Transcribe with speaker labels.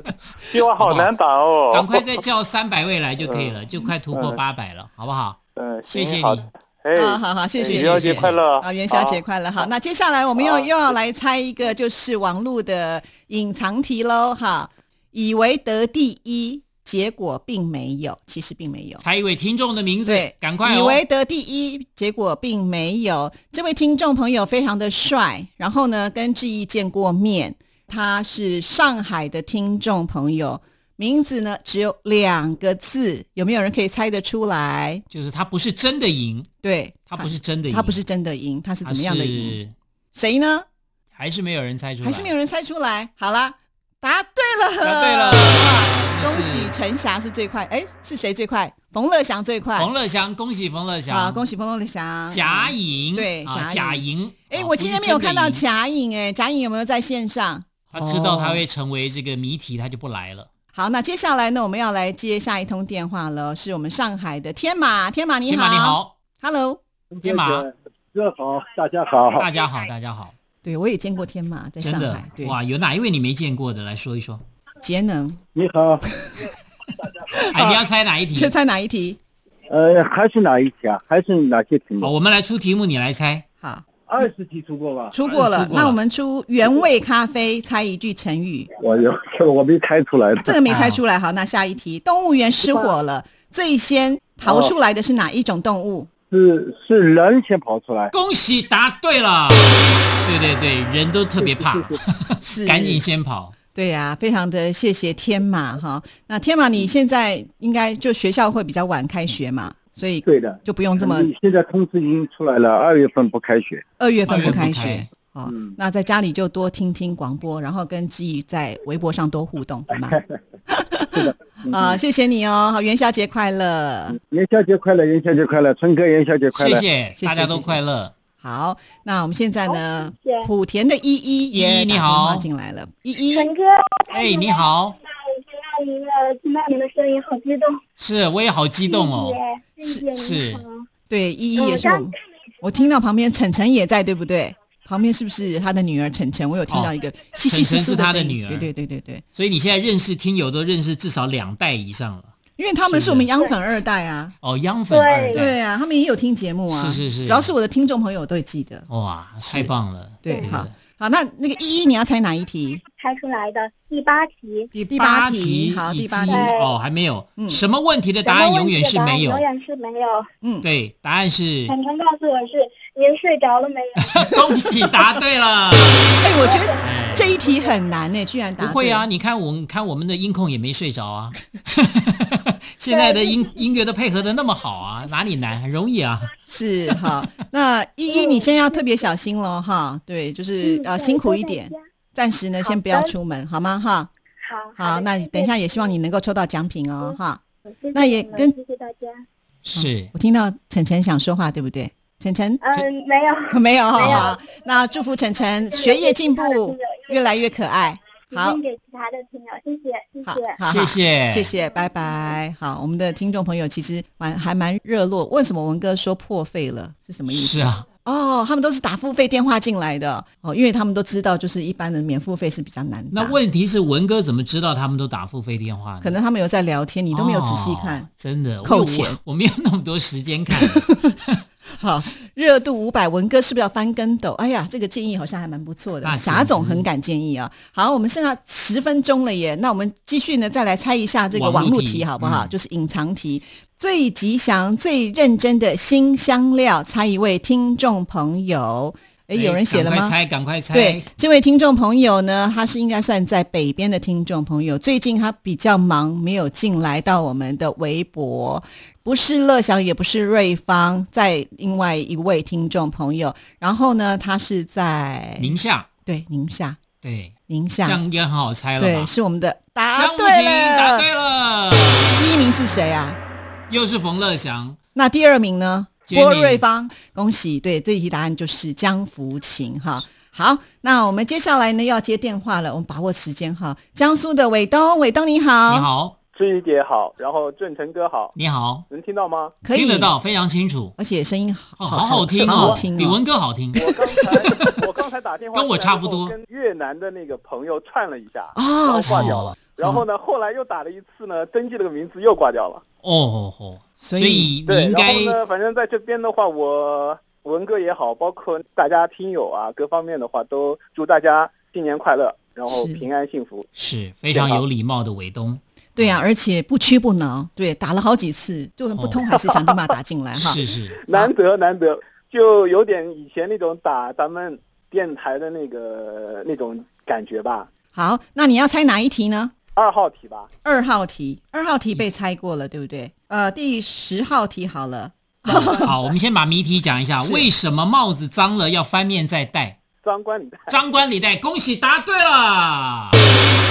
Speaker 1: 电话好难打哦。
Speaker 2: 赶快再叫三百位来就可以了，就快突破八百了，好不好？
Speaker 1: 嗯，
Speaker 2: 谢
Speaker 1: 行
Speaker 2: 谢
Speaker 1: 好
Speaker 2: 你
Speaker 1: 的，哎，
Speaker 3: 啊，好好，谢谢，
Speaker 1: 元
Speaker 3: 谢
Speaker 1: 宵
Speaker 3: 谢啊
Speaker 1: 节快乐！
Speaker 3: 好，元宵节快乐！好，那接下来我们又
Speaker 1: 好
Speaker 3: 又要来猜一个，就是网络的隐藏题喽，哈，以为得第一，结果并没有，其实并没有。
Speaker 2: 猜一位听众的名字
Speaker 3: 对，
Speaker 2: 赶快、哦。
Speaker 3: 以为得第一，结果并没有。这位听众朋友非常的帅，然后呢，跟志毅见过面，他是上海的听众朋友，名字呢只有两个字，有没有人可以猜得出来？
Speaker 2: 就是他不是真的赢，
Speaker 3: 对，
Speaker 2: 他不是真的赢，
Speaker 3: 他不是真的赢，他是
Speaker 2: 他
Speaker 3: 怎么样的赢？
Speaker 2: 是
Speaker 3: 谁呢？
Speaker 2: 还是没有人猜出来，
Speaker 3: 还是没有人猜出来。好啦，答对了，
Speaker 2: 答对了
Speaker 3: 哇
Speaker 2: 那
Speaker 3: 恭
Speaker 2: 是
Speaker 3: 喜陈霞是最快，哎，是谁最快？冯乐祥最快。
Speaker 2: 冯乐祥，恭喜冯乐祥，
Speaker 3: 啊，恭喜冯乐祥。
Speaker 2: 贾颖，
Speaker 3: 对
Speaker 2: 啊，
Speaker 3: 贾
Speaker 2: 贾
Speaker 3: 颖
Speaker 2: 颖，
Speaker 3: 哎，
Speaker 2: 啊
Speaker 3: 我今天没有看到，
Speaker 2: 不是真的赢
Speaker 3: 贾颖，哎，贾颖有没有在线上？
Speaker 2: 他知道他会成为这个谜题，他就不来了。
Speaker 3: 好，那接下来呢，我们要来接下一通电话了，是我们上海的天马，天马你好，
Speaker 2: 天马你好，
Speaker 3: ，Hello，
Speaker 2: 天马，
Speaker 4: 哥好，大家好，
Speaker 3: 啊
Speaker 2: 大家好，大家好，
Speaker 3: 对我也见过天马在
Speaker 2: 真
Speaker 3: 上
Speaker 2: 的
Speaker 3: 海，对，
Speaker 2: 哇，有哪一位你没见过的来说一 说？
Speaker 3: 节能，
Speaker 4: 你好，
Speaker 2: 哎，你要猜哪一题
Speaker 3: 这？猜哪一题？
Speaker 4: 呃，还是哪一题啊？还是哪些题
Speaker 2: 好，
Speaker 4: 目？
Speaker 2: 我们来出题目，你来猜。
Speaker 3: 好，
Speaker 4: 二十题出过
Speaker 5: 哎
Speaker 4: 吧？
Speaker 3: 出过了，
Speaker 2: 出过了
Speaker 3: 那我们出原味咖啡，猜一句成语，
Speaker 5: 哎
Speaker 4: 我有，这个我没猜出来的。
Speaker 3: 这个没猜出来，好，那下一题，动物园失火了，最先逃出来的是哪一种动物？
Speaker 4: 是是人先跑出来，
Speaker 2: 恭喜答对了，对对对，人都特别 怕，
Speaker 3: 是，
Speaker 2: 赶紧先跑。
Speaker 3: 对呀、非常的谢谢天马哈。那天马，你现在应该就学校会比较晚开学嘛，所以
Speaker 4: 对的。
Speaker 3: 就不用这么
Speaker 4: 你现在通知已经出来了，二月份不开学。
Speaker 3: 二月份不
Speaker 2: 二
Speaker 3: 开
Speaker 2: 月不
Speaker 3: 学
Speaker 2: 开。
Speaker 3: 好
Speaker 4: 嗯，
Speaker 3: 那在家里就多听听广播，然后跟志毅在微博上多互动，好吗？ 啊，谢谢你哦，好，元宵节快乐！
Speaker 4: 元宵节快乐，元宵节快乐，春哥元宵节快
Speaker 2: 谢
Speaker 4: 乐。
Speaker 2: 谢，
Speaker 3: 谢
Speaker 2: 大家
Speaker 3: 谢
Speaker 2: 都
Speaker 3: 谢
Speaker 2: 快乐。
Speaker 3: 好，那我们现在呢
Speaker 6: 谢谢，
Speaker 3: 莆田的依依也
Speaker 2: 依依你
Speaker 3: 打电
Speaker 2: 好
Speaker 3: 话进来了，依依，
Speaker 6: 陈哥，
Speaker 2: 哎，你好，
Speaker 6: 听到您的听到您的声音，好激动，
Speaker 2: 是我也好激动哦。
Speaker 6: 谢谢，
Speaker 2: 是
Speaker 6: 谢谢
Speaker 2: 是
Speaker 6: 您嗯好
Speaker 3: 对，依依也是我们
Speaker 6: 嗯，
Speaker 3: 我听到旁边晨晨也在，对不对？旁边是不是他的女儿晨晨？我有听到一个稀稀
Speaker 2: 啊晨
Speaker 3: 疏
Speaker 2: 晨
Speaker 3: 疏
Speaker 2: 是他
Speaker 3: 声
Speaker 2: 的
Speaker 3: 音
Speaker 2: 女儿
Speaker 3: 对对对对对，
Speaker 2: 所以你现在认识听友都认识至少两代以上了。
Speaker 3: 因为他们
Speaker 2: 是
Speaker 3: 是我们央粉二代啊，
Speaker 2: 哦，央粉
Speaker 6: 对
Speaker 2: 二代，
Speaker 3: 对啊，他们也有听节目啊，
Speaker 2: 是是是
Speaker 3: 只要是我的听众朋友，我都会记得。
Speaker 2: 哇，太棒了。
Speaker 3: 对，
Speaker 2: 真的
Speaker 3: 好，好，那那个依依，你要猜哪一题？
Speaker 6: 猜出来的第八题，
Speaker 2: 第
Speaker 3: 第八题
Speaker 2: 题，
Speaker 3: 好
Speaker 2: 已
Speaker 3: 第八
Speaker 2: 经
Speaker 6: 题
Speaker 2: 哦，还没有
Speaker 3: 嗯。
Speaker 2: 什么问题的
Speaker 6: 什
Speaker 2: 答
Speaker 6: 么
Speaker 2: 案
Speaker 6: 问
Speaker 2: 永远
Speaker 6: 题
Speaker 2: 是
Speaker 6: 的答
Speaker 2: 没有
Speaker 6: 永。远是没有。
Speaker 3: 嗯，
Speaker 2: 对，答案是
Speaker 6: 晨晨告诉我是您睡着了没有？
Speaker 2: 恭喜答对 了。
Speaker 3: 哎，我觉得
Speaker 2: 哎
Speaker 3: 这一题很难哎呢，居然答
Speaker 2: 不
Speaker 3: 对
Speaker 2: 会啊，，你看我们看我们的音控也没睡着 啊。现在的音音乐都配合的那么好啊，哪里难？很容易啊。
Speaker 3: 嗯是哈。那依依，你现在要特别小心喽哈，对， 就是
Speaker 6: 嗯
Speaker 3: 呃
Speaker 6: 对
Speaker 3: 辛苦
Speaker 6: 都
Speaker 3: 一
Speaker 6: 在
Speaker 3: 点
Speaker 6: 家，
Speaker 3: 暂时呢先不
Speaker 6: 好
Speaker 3: 要
Speaker 6: 的
Speaker 3: 出门，好吗哈？
Speaker 6: 好
Speaker 3: 好，
Speaker 6: 的
Speaker 3: 那
Speaker 6: 谢嗯谢
Speaker 3: 等一下也希望你能够抽到奖品哦，哈。
Speaker 6: 谢谢
Speaker 3: 那也
Speaker 6: 你们
Speaker 3: 跟
Speaker 6: 谢谢大家。
Speaker 2: 是，
Speaker 3: 我听到晨晨想说话，对不对？晨晨，
Speaker 6: 嗯，没有，
Speaker 3: 没有哈，好，那祝福晨晨学业进步，越来越可爱。好
Speaker 6: 请，给其他的听友，谢谢，谢
Speaker 3: 好
Speaker 6: 谢。
Speaker 3: 好
Speaker 2: 谢谢，
Speaker 3: 啊谢。谢，拜拜。好，我们的听众朋友其实蛮还蛮热络。为什么文哥说破费了是什么意思？
Speaker 2: 是啊，
Speaker 3: 哦，他们都是打付费电话进来的哦，因为他们都知道，就是一般的免付费是比较难打。
Speaker 2: 那问题是文哥怎么知道他们都打付费电话呢？
Speaker 3: 可能他们有在聊天，你都没有仔细看。
Speaker 2: 哦真的
Speaker 3: 扣
Speaker 2: 我
Speaker 3: 钱
Speaker 2: 我，我没有那么多时间 看。
Speaker 3: 好，热度五百，文哥是不是要翻跟斗？哎呀，这个建议好像还蛮不错
Speaker 2: 那简
Speaker 3: 的，
Speaker 2: 直
Speaker 3: 霞总很敢建议啊。好，我们剩下十分钟了耶，那我们继续呢，再来猜一下这个
Speaker 2: 网
Speaker 3: 网
Speaker 2: 络
Speaker 3: 络
Speaker 2: 题
Speaker 3: 题好不好？
Speaker 2: 嗯
Speaker 3: 就是隐藏题，最吉祥、最认真的新香料，猜一位听众朋友。哎，有人写了
Speaker 2: 赶
Speaker 3: 吗
Speaker 2: 快？猜，赶快猜。
Speaker 3: 对，，这位听众朋友呢，他是应该算在北边的听众朋友，最近他比较忙，没有进来到我们的微博。不是乐祥，也不是瑞芳，在另外一位听众朋友。然后呢，他是在
Speaker 2: 宁夏，
Speaker 3: 对宁夏，
Speaker 2: 对，
Speaker 3: 宁
Speaker 2: 这
Speaker 3: 夏
Speaker 2: 样应该很好猜了吧
Speaker 3: 对，？是我们的答
Speaker 2: 张木
Speaker 3: 对
Speaker 2: 琴答
Speaker 3: 了。
Speaker 2: 对了，
Speaker 3: 第一名是谁啊？
Speaker 2: 又是冯乐祥，
Speaker 3: 那第二名呢？
Speaker 2: Jenny
Speaker 3: 郭瑞芳，恭喜！对，这一题答案就是江福琴哈。好，那我们接下来呢要接电话了，我们把握时间哈。江苏的伟东，伟东你好，
Speaker 2: 你，好，
Speaker 5: 志毅姐好，然后郑成哥好，
Speaker 2: 你好，
Speaker 5: 能听到 吗？
Speaker 3: 可以
Speaker 2: 听得，到，非常清楚。
Speaker 3: 而且声音
Speaker 2: 哦，
Speaker 3: 好，
Speaker 2: 好好听哦
Speaker 3: 好好，听
Speaker 2: 比文
Speaker 3: 哦。
Speaker 2: 哥好听。
Speaker 5: 我刚才我刚才打电话
Speaker 2: 跟我差不多啊
Speaker 5: 跟越南的那个朋友串了一下，然
Speaker 3: 哦，
Speaker 5: 后
Speaker 3: 是
Speaker 5: 挂掉了。然后呢，后来又打了一次呢，登记了个名字又挂掉了。
Speaker 2: 哦哦哦，
Speaker 7: 所
Speaker 2: 所
Speaker 7: 以
Speaker 2: 以你
Speaker 5: 对，
Speaker 2: 应
Speaker 5: 然
Speaker 2: 该
Speaker 5: 后呢，反正在这边的话，我文哥也好，包括大家听友啊，各方面的话，都祝大家新年快乐，然后
Speaker 3: 是
Speaker 5: 平安幸福。
Speaker 2: 是非常有礼貌的伟东，
Speaker 3: 对呀、而且不屈不挠，对，打了好几次， 就是不通还是想办法打进来哈。
Speaker 2: 是是，
Speaker 5: 难得难得，就有点以前那种打咱们电台的那个那种感觉吧。
Speaker 3: 好，那你要猜哪一题呢？
Speaker 5: 二号题吧，
Speaker 3: 二号题，二号题被猜过了，对不对？呃，第十号题好了，
Speaker 2: 好，我们先把谜题讲一下，
Speaker 3: 是
Speaker 2: 为什么帽子脏了要翻面再戴？
Speaker 5: 张冠李戴。
Speaker 2: 张冠李戴，恭喜答对了。